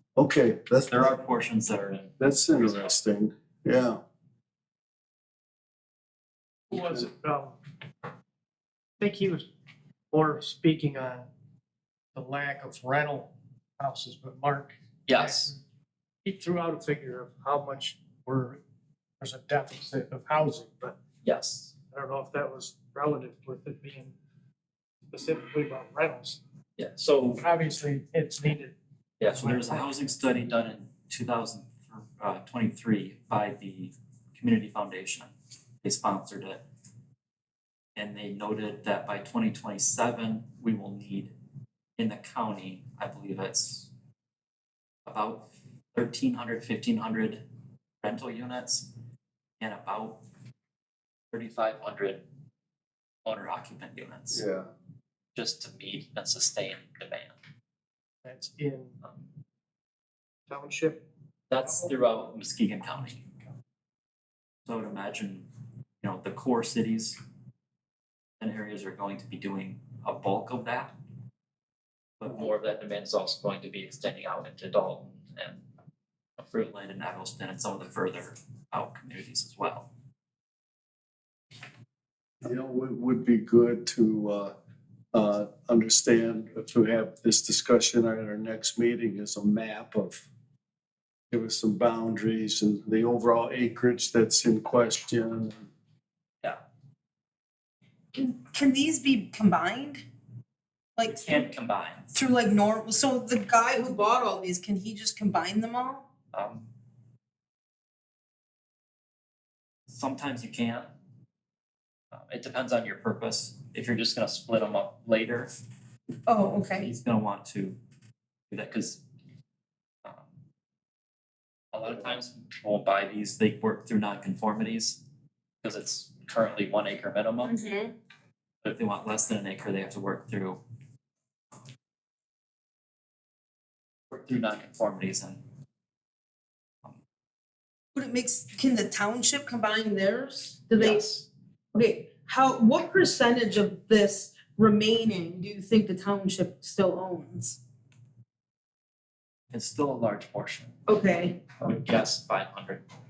Okay, that's, There are portions that are in, that's interesting, yeah. Who was it? Um, I think he was more speaking on the lack of rental houses, but Mark. yes, He threw out a figure of how much were, there's a deficit of housing, but yes, I don't know if that was relative with it being specifically about rentals. yeah, so, Obviously, it's needed. yeah, so there was a housing study done in two thousand, uh, twenty-three by the Community Foundation. They sponsored it. And they noted that by twenty twenty-seven, we will need in the county, I believe it's about 1,300, 1,500 rental units and about thirty-five hundred owner occupant units, Yeah. just to meet and sustain demand. That's in Um, township. That's throughout Muskegon County. So I would imagine, you know, the core cities and areas are going to be doing a bulk of that. But more of that demand is also going to be extending out into Dalton and Fruitland and Evanston and some of the further out communities as well. You know, it would be good to uh, uh, understand, to have this discussion at our next meeting is a map of, give us some boundaries and the overall acreage that's in question. Can, can these be combined? Like And combine, through like normal, so the guy who bought all these, can he just combine them all? um. Sometimes you can. Um, It depends on your purpose. If you're just gonna split them up later, Oh, okay. he's gonna want to do that, cause um, a lot of times people won't buy these, they work through nonconformities, cause it's currently one acre minimum, but if they want less than an acre, they have to work through um, work through nonconformities and Would it makes, can the township combine theirs? Do they, yes, okay, how, what percentage of this remaining do you think the township still owns? it's still a large portion, Okay, I would guess five hundred.